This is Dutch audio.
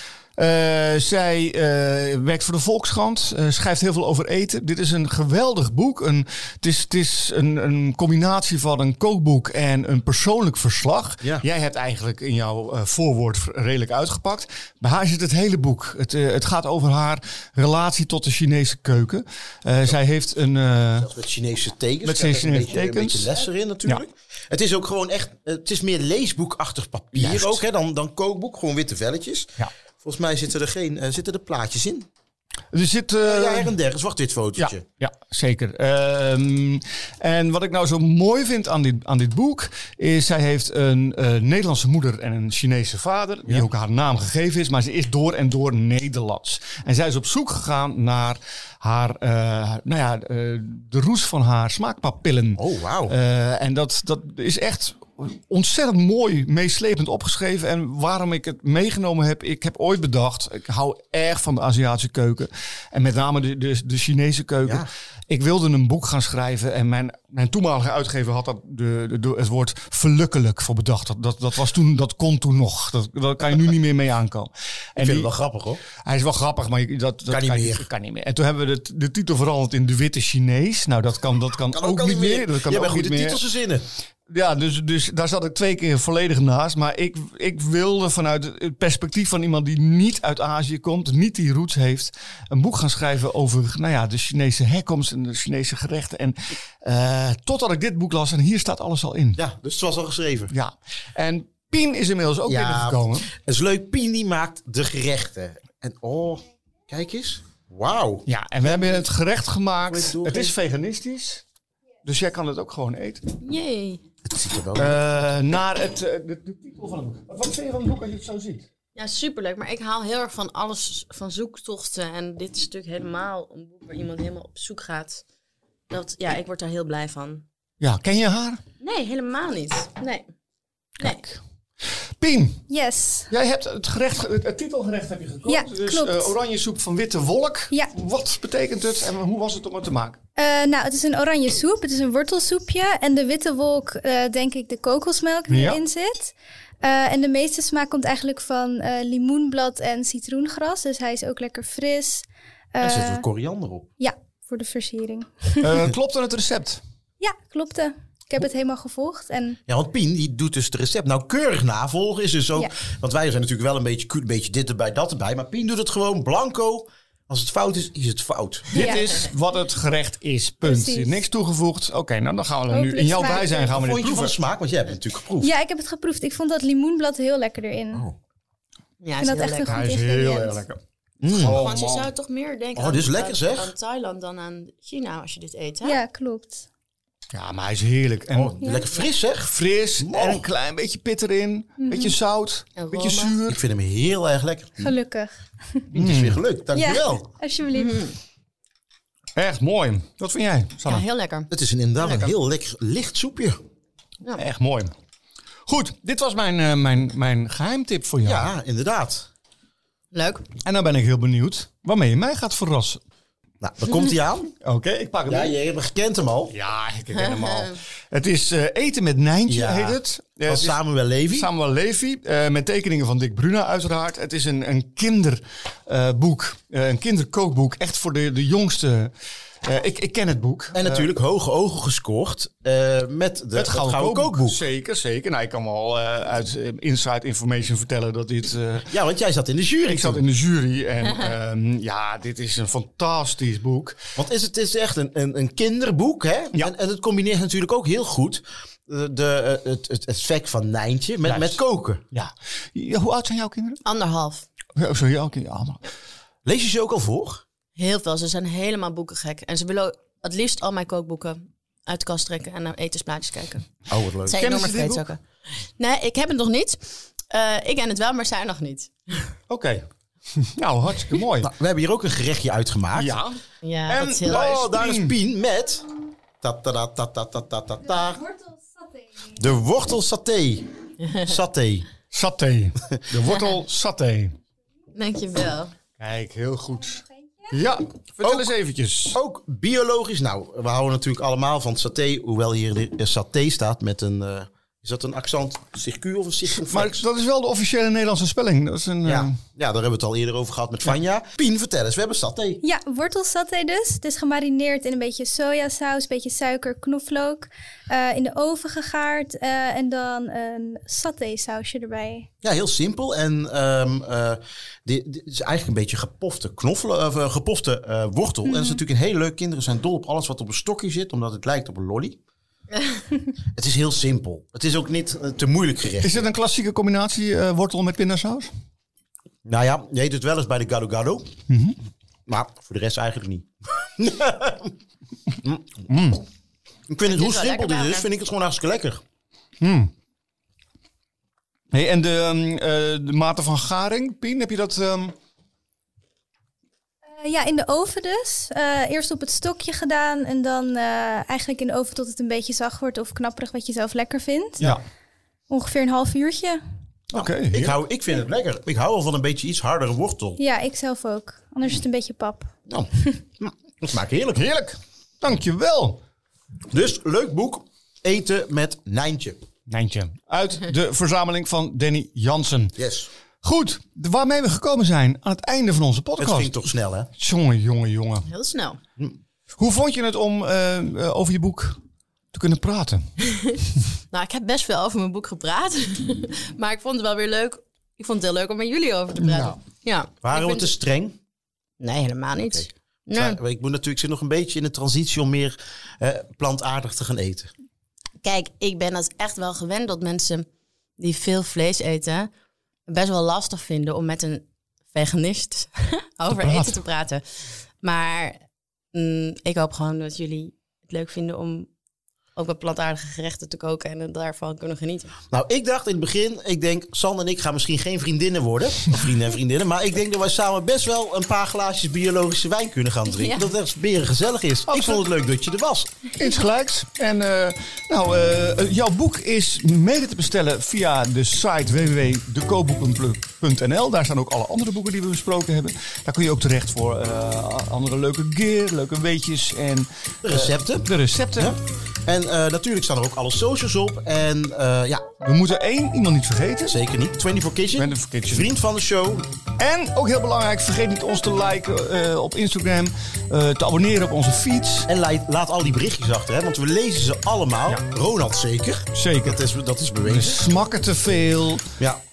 Eh, zij eh, werkt voor de Volkskrant, eh, schrijft heel veel over eten. Dit is een geweldig boek. Een, het is, het is een, een combinatie van een kookboek en een persoonlijk verslag. Ja. Jij hebt eigenlijk in jouw eh, voorwoord redelijk uitgepakt. Bij haar zit het hele boek. Het, eh, het gaat over haar relatie tot de Chinese keuken. Eh, zij heeft een... eh, Met Chinese tekens. Met Daar Chinese zit een beetje- tekens. Een beetje les erin natuurlijk. Het is ook gewoon echt... Het is meer leesboekachtig papier Juist. ook hè, dan, dan kookboek. Gewoon witte velletjes. Ja. Volgens mij zitten er, geen, eh, zitten er plaatjes in. er zit... eh, ja, her en der. Een zwart-wit Ja, fotootje. ja zeker. Ehm, en wat ik nou zo mooi vind aan dit, aan dit boek, is zij heeft een eh, Nederlandse moeder en een Chinese vader, die ook haar naam gegeven is, maar ze is door en door Nederlands. En zij is op zoek gegaan naar haar, eh, nou ja, eh, de roes van haar smaakpapillen. Oh, wauw. Eh, en dat, dat is echt ontzettend mooi meeslepend opgeschreven. En waarom ik het meegenomen heb, ik heb ooit bedacht, ik hou erg van de Aziatische keuken. En met name de, de, de Chinese keuken. Ja. Ik wilde een boek gaan schrijven en mijn, mijn toenmalige uitgever had dat de, de- de- het woord verlukkelijk voor bedacht. Dat, dat, dat, was toen, dat kon toen nog. Dat, daar kan je nu niet meer mee aankomen. En Ik vind die- het wel grappig hoor. hij is wel grappig, maar je- dat, dat Kan niet meer. kan niet meer. En toen hebben we de, de titel veranderd in De Witte Chinees. Nou, dat kan, dat kan, Kan ook, al niet meer. Dat kan Jij ook bent goed niet de meer. titels verzinnen. Ja, dus, dus daar zat ik twee keer volledig naast. Maar ik, ik wilde vanuit het perspectief van iemand die niet uit Azië komt, niet die roots heeft, een boek gaan schrijven over nou ja, de Chinese herkomst en de Chinese gerechten. En eh, totdat ik dit boek las, en hier staat alles al in. Ja. Ja, dus het was al geschreven. En Pien is inmiddels ook Ja. binnengekomen. Het is leuk. Pien die maakt de gerechten. En oh, kijk eens. Wauw. Ja, en we hebben het gerecht Wil ik gemaakt. doorgeven? Het is veganistisch. Dus jij kan het ook gewoon eten. Jee. Het ziet er wel Eh, naar het, eh, de, de titel van het boek. Wat vind je van het boek als je het zo ziet? Ja, superleuk. Maar ik haal heel erg van alles, van zoektochten. En dit is natuurlijk helemaal een boek waar iemand helemaal op zoek gaat. Dat, ja, ik word daar heel blij van. Ja, ken je haar? Nee, helemaal niet. Nee. Nee. Pien, Yes. jij hebt het, gerecht, het, het titelgerecht heb je gekookt. Ja, dus klopt. eh, oranje soep van witte wolk. Ja. Wat betekent het en hoe was het om het te maken? Eh, nou, het is een oranje soep. Het is een wortelsoepje. En de witte wolk, eh, denk ik, de kokosmelk die Ja. erin zit. Eh, en de meeste smaak komt eigenlijk van eh, limoenblad en citroengras. Dus hij is ook lekker fris. En Eh, zetten we koriander op. ja, voor de versiering. Eh klopte het recept? Ja, klopte. Ik heb het helemaal gevolgd. En Ja, want Pien die doet dus het recept nauwkeurig navolgen. Is dus ook, Ja. Want wij zijn natuurlijk wel een beetje cute, een beetje dit erbij, dat erbij. Maar Pien doet het gewoon blanco. Als het fout is, is het fout. Dit Ja. is wat het gerecht is, punt. Precies. Niks toegevoegd. Oké, nou dan gaan we er nu Hopelijk in jouw smaakt bijzijn het. gaan we Vond dit je van de proeven. smaak? Want jij hebt het natuurlijk geproefd. ja, ik heb het geproefd. Ik vond dat limoenblad heel lekker erin. Ja, ik is vind dat heel echt lekker. een Hij goed is heel ingrediënt. erg lekker. Mm. Oh, Want je man. zou toch meer denken Oh, dit is aan- lekker, zeg. aan Thailand dan aan China als je dit eet, hè? Ja, klopt. Ja, maar hij is heerlijk. En Oh, Lekker fris, zeg. fris Oh. en een klein beetje pit erin. Mhm. Beetje zout, Aroma. beetje zuur. Ik vind hem heel erg lekker. Gelukkig. Het Mm. is weer gelukt, dankjewel. Ja, alsjeblieft. Echt mooi. Wat vind jij, Ja, Sanne? heel lekker. Het is een, inderdaad een heel lekker licht soepje. Echt mooi. Goed, dit was mijn, eh, mijn, mijn geheimtip voor jou. Ja, inderdaad. Leuk. En dan ben ik heel benieuwd waarmee je mij gaat verrassen. Nou, dan komt hij aan. Oké, ik pak het Ja, op. je herkent hem al. Ja, ik ken hem al. Het is eh, Eten met Nijntje, Ja. heet het. Eh, Van het is- Samuel Levy. Samuel Levy, eh, met tekeningen van Dick Bruna uiteraard. Het is een, een kinderboek, eh, een kinderkookboek, echt voor de, de jongste. Eh, ik, ik ken het boek. en natuurlijk hoge ogen gescoord eh, met de, het gouden, kookboek. Zeker, zeker. Nou, ik kan wel eh, uit eh, inside information vertellen dat dit... eh, Ja, want jij zat in de jury. ik zat toen. in de jury en ehm, ja, dit is een fantastisch boek. Want is het is echt een, een, een kinderboek, hè? Ja. En, en het combineert natuurlijk ook heel goed eh, de, eh, het, het, het vak van Nijntje met, Juist. met koken. Ja. Ja, Hoe oud zijn jouw kinderen? Anderhalf. Oh, sorry, jouw kinderen. Ja, maar- Lees je ze ook al voor? Heel veel. Ze zijn helemaal boekengek. En ze willen ook het liefst al mijn kookboeken uit de kast trekken en naar etensplaatjes kijken. Oh, wat leuk. Zijn Kennen enorme ze dit vreedzakken. Nee, ik heb het nog niet. Eh, ik ken het wel, maar zij nog niet. Oké. nou, hartstikke mooi. Nou, we hebben hier ook een gerechtje uitgemaakt. Ja. Ja, En dat is heel daar leuk. Oh, daar is Pien. Pien met... Ta -ta -ta -ta -ta -ta -ta -ta -ta. Wortelsaté. De wortelsaté. Saté. Saté. De wortel saté. Dankjewel. Kijk, heel goed. Ja, vertel eens eventjes. Ook biologisch. Nou, we houden natuurlijk allemaal van saté. Hoewel hier de eh, saté staat met een... eh, is dat een accent circuit of een circumflex? Maar dat is wel de officiële Nederlandse spelling. Dat is een, Ja. eh, ja, daar hebben we het al eerder over gehad met Vanja. Pien, vertel eens, we hebben saté. Ja, wortelsaté dus. Het is gemarineerd in een beetje sojasaus, een beetje suiker, knoflook. eh, in de oven gegaard eh, en dan een saté sausje erbij. Ja, heel simpel. En ehm, eh, dit, dit is eigenlijk een beetje gepofte, knoffel, of, eh, gepofte eh, wortel. En dat is natuurlijk een heel leuk. Kinderen zijn dol op alles wat op een stokje zit, omdat het lijkt op een lolly. het is heel simpel. Het is ook niet eh, te moeilijk gerecht. Is dit een klassieke combinatie eh, wortel met pindasaus? Nou ja, je eet het wel eens bij de gado gado. Maar voor de rest eigenlijk niet. Mm. Ik vind het, hoe wel simpel lekker dit is, maken. vind ik het gewoon hartstikke lekker. Hey, en de, ehm, eh, de mate van garing, Pien, heb je dat... ehm, Eh, ja, in de oven dus. Eh, eerst op het stokje gedaan en dan eh, eigenlijk in de oven tot het een beetje zacht wordt of knapperig wat je zelf lekker vindt. Ja. Ongeveer een half uurtje. Oké. Ik, hou, ik vind het lekker. Ik hou wel van een beetje iets hardere wortel. Ja, ik zelf ook. Anders is het een beetje pap. Nou, dat smaakt heerlijk. Heerlijk. Dankjewel. Dus leuk boek. Eten met Nijntje. Nijntje. Uit de verzameling van Danny Jansen. Yes. Goed, de- waarmee we gekomen zijn aan het einde van onze Het podcast. ging toch snel, hè? Jongen, jongen, jongen. Heel snel. Hoe vond je het om eh, eh, over je boek te kunnen praten? Nou, ik heb best veel over mijn boek gepraat. maar ik vond het wel weer leuk. Ik vond het heel leuk om met jullie over te praten. ja. Waren Ik we vind- te streng? Nee, helemaal niet. Nee. Maar Ik moet natuurlijk ik zit nog een beetje in de transitie om meer eh, plantaardig te gaan eten. Kijk, ik ben dat echt wel gewend dat mensen die veel vlees eten... best wel lastig vinden om met een veganist over praten. eten te praten. Maar mm, ik hoop gewoon dat jullie het leuk vinden om ook wat plantaardige gerechten te koken en er daarvan kunnen genieten. Nou, ik dacht in het begin, ik denk, San en ik gaan misschien geen vriendinnen worden. Of vrienden en vriendinnen. Maar ik denk dat wij samen best wel een paar glaasjes biologische wijn kunnen gaan drinken. Ja. Dat het echt beren gezellig is. Ik vond het leuk dat je er was. Iets gelijks. En eh, nou, eh, jouw boek is mede te bestellen via de site www.dekoopboeken.nl. Daar staan ook alle andere boeken die we besproken hebben. Daar kun je ook terecht voor eh, andere leuke gear, leuke weetjes en eh, De recepten. de recepten. Ja. En eh, natuurlijk staan er ook alle socials op. En eh, ja, We moeten één iemand niet vergeten. zeker niet. 24 Kitchen. 24 Kitchen. Vriend van de show. En ook heel belangrijk, vergeet niet ons te liken eh, op Instagram, eh, te abonneren op onze feeds. En laat, laat al die berichtjes achter, hè, want we lezen ze allemaal. Ja. Ronald zeker. Zeker. Dat is, dat is We bewezen. smakken te veel. Ja.